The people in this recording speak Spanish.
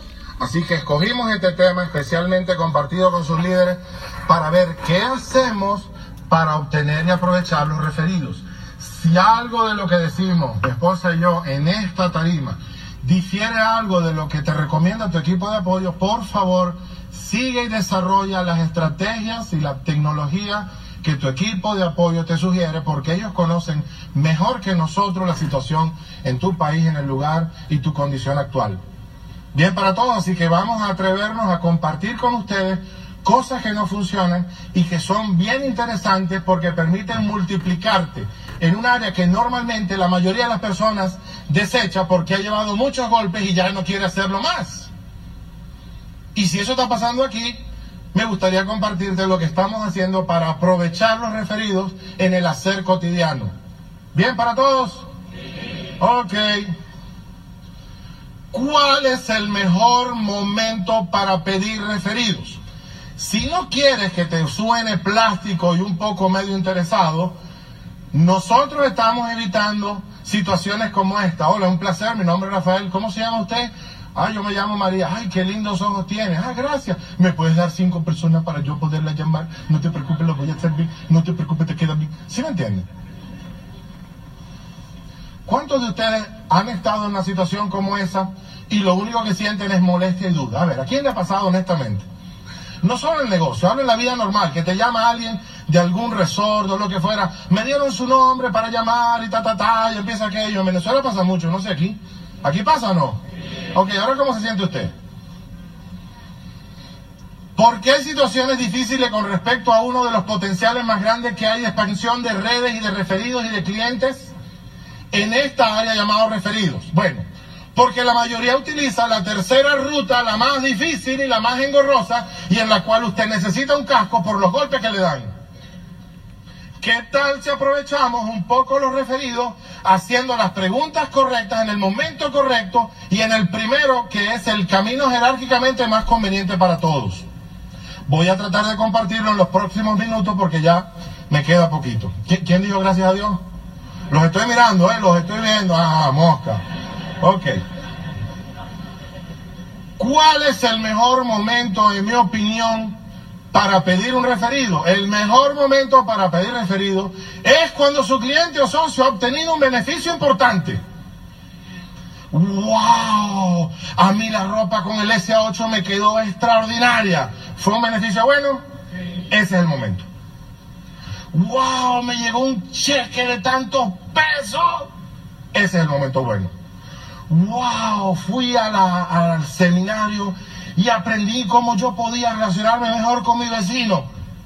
Así que escogimos este tema especialmente compartido con sus líderes para ver qué hacemos para obtener y aprovechar los referidos. Si algo de lo que decimos, mi esposa y yo, en esta tarima, difiere algo de lo que te recomienda tu equipo de apoyo, por favor, sigue y desarrolla las estrategias y la tecnología que tu equipo de apoyo te sugiere porque ellos conocen mejor que nosotros la situación en tu país, en el lugar y tu condición actual. Bien para todos, así que vamos a atrevernos a compartir con ustedes cosas que no funcionan y que son bien interesantes porque permiten multiplicarte en un área que normalmente la mayoría de las personas desecha porque ha llevado muchos golpes y ya no quiere hacerlo más. Y si eso está pasando aquí, me gustaría compartirte lo que estamos haciendo para aprovechar los referidos en el hacer cotidiano. ¿Bien para todos? Ok. ¿Cuál es el mejor momento para pedir referidos? Si no quieres que te suene plástico y un poco medio interesado, nosotros estamos evitando situaciones como esta. Hola, un placer, mi nombre es Rafael. ¿Cómo se llama usted? Ay, yo me llamo María. Ay, qué lindos ojos tienes. Ah, gracias. ¿Me puedes dar cinco personas para yo poderla llamar? No te preocupes, lo voy a bien. No te preocupes, te queda bien. ¿Sí me entienden? ¿Cuántos de ustedes han estado en una situación como esa y lo único que sienten es molestia y duda? A ver, ¿a quién le ha pasado honestamente? No solo en el negocio, hablo en la vida normal, que te llama alguien de algún resort o lo que fuera. Me dieron su nombre para llamar y ta, ta, ta, y empieza aquello. En Venezuela pasa mucho, no sé aquí. ¿Aquí pasa o no? Ok, ahora ¿cómo se siente usted? ¿Por qué situaciones difíciles con respecto a uno de los potenciales más grandes que hay de expansión de redes y de referidos y de clientes en esta área llamado referidos? Bueno, porque la mayoría utiliza la tercera ruta, la más difícil y la más engorrosa, y en la cual usted necesita un casco por los golpes que le dan. ¿Qué tal si aprovechamos un poco los referidos haciendo las preguntas correctas en el momento correcto y en el primero que es el camino jerárquicamente más conveniente para todos? Voy a tratar de compartirlo en los próximos minutos porque ya me queda poquito. ¿Quién dijo gracias a Dios? Los estoy mirando, ¿eh? Los estoy viendo. Ah, mosca. Ok. ¿Cuál es el mejor momento, en mi opinión, para pedir un referido. El mejor momento para pedir referido es cuando su cliente o socio ha obtenido un beneficio importante. ¡Wow! A mí la ropa con el SA8 me quedó extraordinaria. ¿Fue un beneficio bueno? Ese es el momento. ¡Wow! Me llegó un cheque de tantos pesos. Ese es el momento bueno. ¡Wow! Fui al seminario y aprendí cómo yo podía relacionarme mejor con mi vecino.